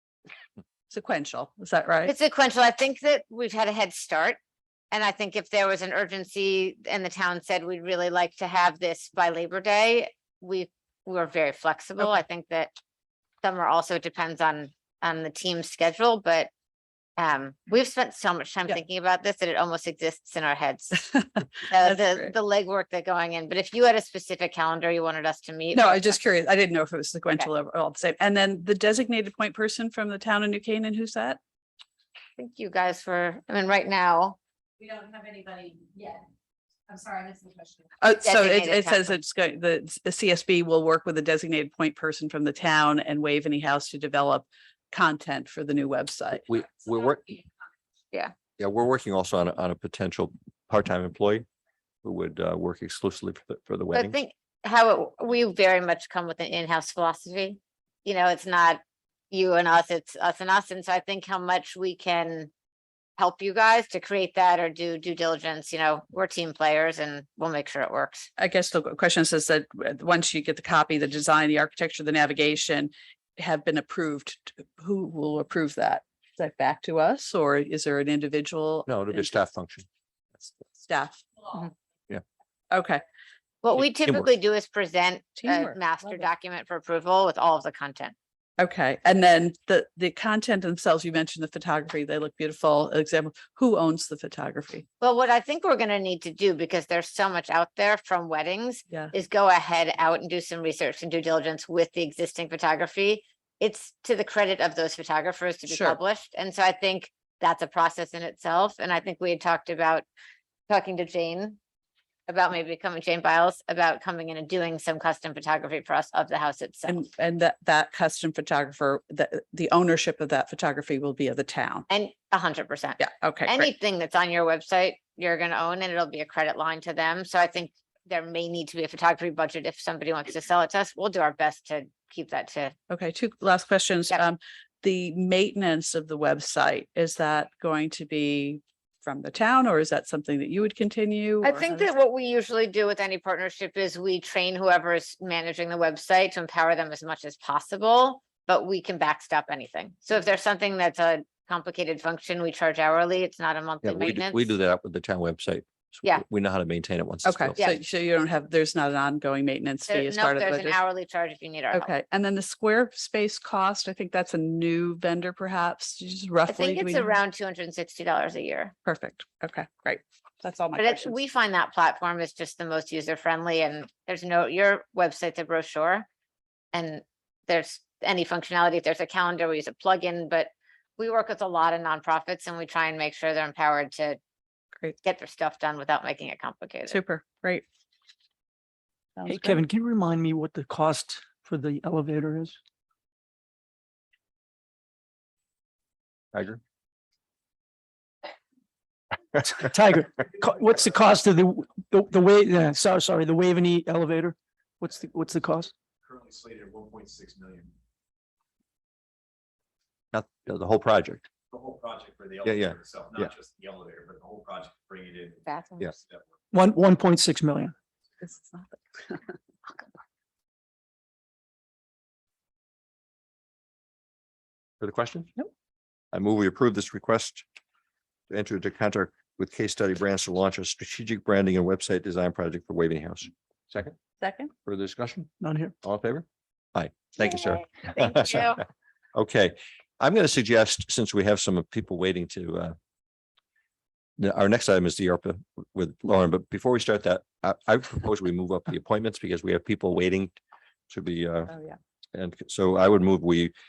sequential, is that right? It's sequential. I think that we've had a head start. And I think if there was an urgency and the town said, we'd really like to have this by Labor Day, we were very flexible. I think that summer also depends on, on the team's schedule, but um, we've spent so much time Yeah. thinking about this that it almost exists in our heads. So That's the, great. the legwork that going in, but if you had a specific calendar you wanted us to meet. uh, No, we I can- was just curious. I didn't know if it was sequential or all the same. And then the designated point person from the town of New Canaan, who's that? Thank you guys for, I mean, right now, We don't have anybody yet. I'm sorry, I missed the question. Oh, so it, Designated it town says point. it's going, the, s- the CSB will work with a designated point person from the town and Wave Any House to develop content for the new website. We, So we're that work, would be- yeah, we're working also on, a- on a potential part-time employee who would uh, work exclusively for the, for the I wedding. think how it- we very much come with an in-house philosophy. You know, it's not you and us, it's us and us. And so I think how much we can help you guys to create that or do due diligence, you know, we're team players and we'll make sure it works. I guess the question says that uh, once you get the copy, the design, the architecture, the navigation have been approved, t- who will approve that? Is that back to us or is there an individual? No, it'll be a staff function. Staff, Well, okay. What we teamwork. typically do is present a Teamwork, love master it. document for approval with all of the content. Okay, and then the, the content themselves, you mentioned the photography, they look beautiful, example, who owns the photography? Well, what I think we're gonna need to do, because there's so much out there from weddings, Yeah. is go ahead out and do some research and due diligence with the existing photography. It's to the credit of those photographers to be Sure. published. And so I think that's a process in itself. And I think we had talked about talking to Jane about maybe coming, Jane Biles, about coming in and doing some custom photography for us of the house itself. And, and that, that custom photographer, the, the ownership of that photography will be of the town. And a hundred percent. Yeah, okay, great. anything that's on your website, you're gonna own and it'll be a credit line to them. So I think there may need to be a photography budget if somebody wants to sell it to us. We'll do our best to keep that to. Okay, two last questions. Yep. Um, the maintenance of the website, is that going to be from the town or is that something that you would continue? I or how think does- that what we usually do with any partnership is we train whoever is managing the website to empower them as much as possible, but we can backstop anything. So if there's something that's a complicated function, we charge hourly. It's not a Yeah, monthly we, do- maintenance. we do that with the town website. So Yeah. We know how to maintain it once. it's Okay, built. Yeah. so, so you don't have, there's not an ongoing maintenance There- fee as no, part of the There's an budget? hourly charge if you need our help. Okay, and then the square space cost, I think that's a new vendor perhaps, just I roughly. think do we it's know? around two hundred and sixty dollars a year. Perfect. Okay, great. That's all my But it's, questions. we find that platform is just the most user friendly and there's no, your website's a brochure. And there's any functionality, if there's a calendar, we use a plugin, but we work with a lot of nonprofits and we try and make sure they're empowered to Great. get their stuff done without making it complicated. Super, great. Sounds Hey, great. Kevin, can you remind me what the cost for the elevator is? Tiger? Tiger, co- what's the cost of the, w- the, the way, yeah, sorry, sorry, the Waveney elevator? What's the, what's the cost? currently slated at one point six million, Not the the whole project. the whole project for the yeah. elevator itself, Yeah. not just the elevator, but the whole project, bring it in. Bathrooms. Yes. That One, work. one point six million. This is not the- For the question? Nope. I move we approve this request to enter into contract with Case Study Brands to launch a strategic branding and website design project for Waveney House. Second, Second, further discussion? Not here. All in favor? Aye. Thank you, sir. Thank you. Okay, I'm going to suggest, since we have some people waiting to uh. the- our next item is the ARPA with Lauren, but before we start that, I I propose we move up the appointments because we have people waiting to be uh, oh yeah. and so I would move we